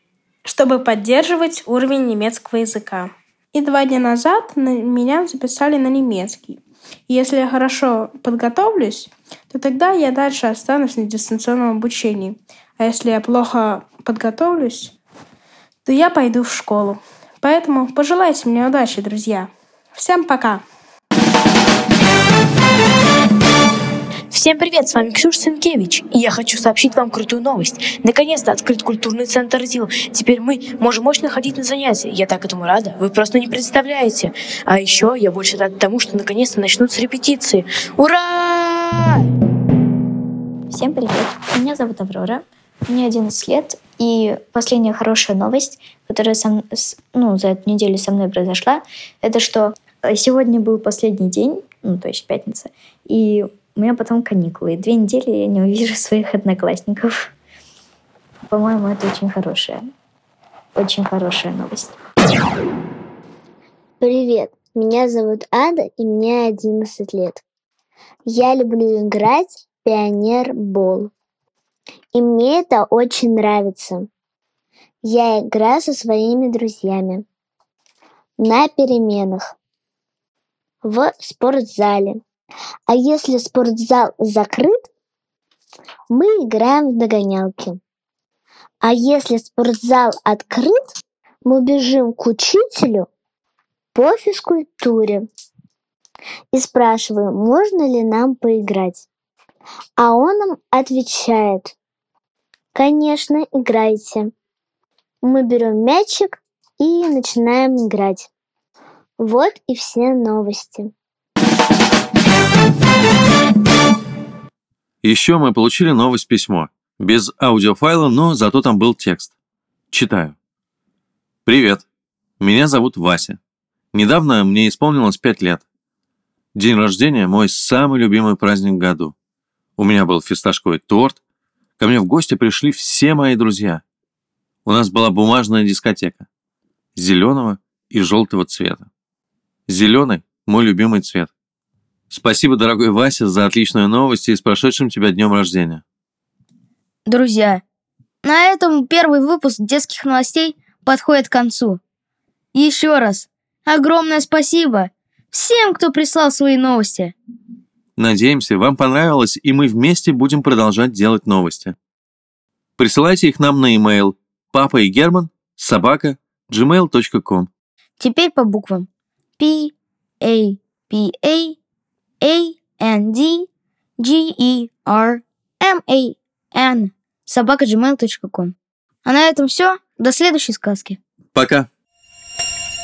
чтобы поддерживать уровень немецкого языка. И два дня назад меня записали на немецкий. Если я хорошо подготовлюсь, то тогда я дальше останусь на дистанционном обучении. А если я плохо подготовлюсь, то я пойду в школу. Поэтому пожелайте мне удачи, друзья. Всем пока! Всем привет, с вами Ксюша Сенкевич, и я хочу сообщить вам крутую новость. Наконец-то открыт культурный центр ЗИЛ. Теперь мы можем мощно ходить на занятия. Я так этому рада, вы просто не представляете. А еще я больше рада тому, что наконец-то начнутся репетиции. Ура! Всем привет, меня зовут Аврора, мне 11 лет, и последняя хорошая новость, которая со, ну, за эту неделю со мной произошла, это что э, сегодня был последний день, ну, то есть пятница, и у меня потом каникулы. Две недели я не увижу своих одноклассников. По-моему, это очень хорошая, очень хорошая новость. Привет, меня зовут Ада, и мне 11 лет. Я люблю играть в пионербол. И мне это очень нравится. Я играю со своими друзьями на переменах в спортзале. А если спортзал закрыт, мы играем в догонялки. А если спортзал открыт, мы бежим к учителю по физкультуре и спрашиваем, можно ли нам поиграть. А он нам отвечает, конечно, играйте. Мы берем мячик и начинаем играть. Вот и все новости. Еще мы получили новость письмо. Без аудиофайла, но зато там был текст. Читаю. Привет. Меня зовут Вася. Недавно мне исполнилось 5 лет. День рождения – мой самый любимый праздник в году. У меня был фисташковый торт. Ко мне в гости пришли все мои друзья. У нас была бумажная дискотека. Зеленого и желтого цвета. Зеленый – мой любимый цвет. Спасибо, дорогой Вася, за отличную новость и с прошедшим тебя днем рождения. Друзья, на этом первый выпуск детских новостей подходит к концу. Еще раз огромное спасибо всем, кто прислал свои новости. Надеемся, вам понравилось, и мы вместе будем продолжать делать новости. Присылайте их нам на e-mail папа и Герман собака gmail.com. Теперь по буквам. P, A, P, A, A, N, D, G, E, R, M, A, N, собака gmail.com. А на этом все. До следующей сказки. Пока.